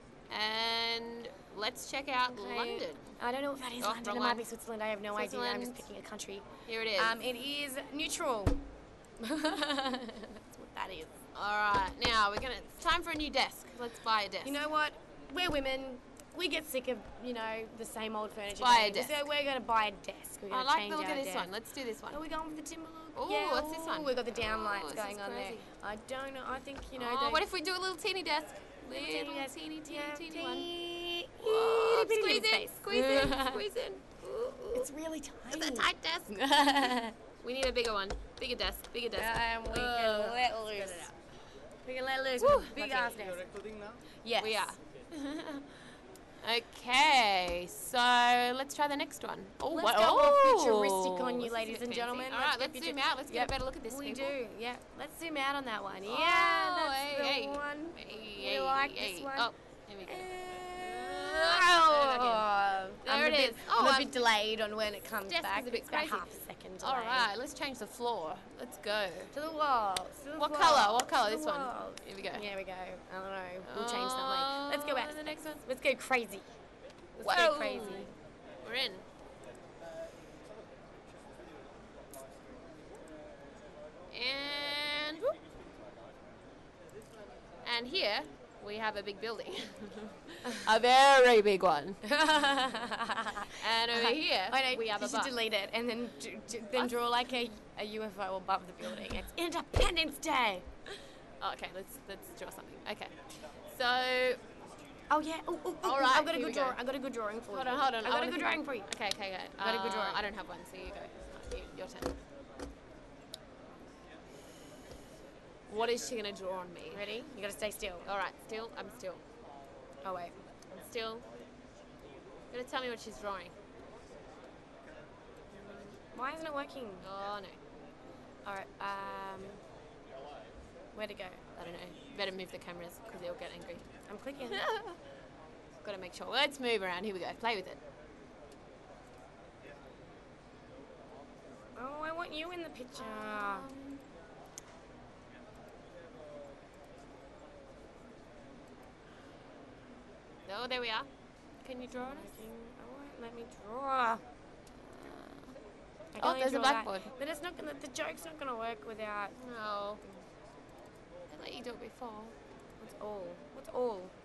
and let's check out Okay. London. I don't know if that is Oh, London. It might be Switzerland. I have no idea. I'm just picking a country. Here it is. Um, it is neutral. That's what that is. All right, now we're gonna. It's time for a new desk. Let's buy a desk. You know what? We're women. We get sick of you know the same old furniture. Buy a desk. So we're gonna buy a desk. We're I gonna like change the look of this desk. one. Let's do this one. Are we going for the timber look? Ooh, yeah. what's this one? We've got the down Ooh, lights this going is on there. crazy. I don't know. I think you know. oh, what if we do a little teeny desk? Little teeny teeny, desk. teeny, teeny, Yeah, teeny one. teeny- Whoa, itty bitty squeeze little in, squeeze in, squeeze in. Ooh, ooh. It's really tiny. It's a tight desk. we need a bigger one. Bigger desk. Bigger desk. Um, we Ugh. can let loose. Spread it out. We can let loose. Woo, with a big okay. ass You're desk. recording now? Yes. We are. okay, so let's try the next one. Oh, Let's go oh, futuristic on oh, you, this ladies and gentlemen. All right, get let's zoom out. Let's get a better look at this. We people. do. Yeah. Let's zoom out on that one. Oh, yeah, Oh, that's hey, the hey. one. Hey, We like this one. Oh, here we go. Oh, There I'm it bit, is. Oh, I'm a bit delayed on when it comes back. is a bit it's about half a second delay. All right, let's change the floor. Let's go. To the walls. To the What walls, colour? What colour? This the one. Here we go. Here we go. I don't know. We'll change something. Let's go Oh, back and the next one. Let's go crazy. Let's Whoa. go crazy. We're in. And whoop. and here we have a big building, a very big one. And over here oh, I know. we have you a should delete it and then d- d- then draw like a, a UFO above the building. It's Independence Day. Oh, okay, let's let's draw something. Okay, so Oh yeah. Oh, oh, oh, All oh, I've got a good go. drawing. I got a good drawing for hold you. on, hold on. I got a good drawing for you. Okay, okay, okay. I've got a good Uh, drawing. I don't have one, so you go. Your turn. What is she gonna draw on me? Ready? You got to stay still. All right, still. I'm still. Oh wait. I'm still. You're gonna tell me what she's drawing. Why isn't it working? Oh no, All right. Um. Where to go? I don't know. Better move the cameras because they'll get angry. Clicking. Gotta make sure. Let's move around. Here we go. Play with it. oh, I want you in the picture. Um, oh, there we are. Can you draw on us? Oh, let me draw. Oh, there's a draw that. blackboard. But it's not gonna. The joke's not gonna work without. No. I let you do it before. What's all? What's all?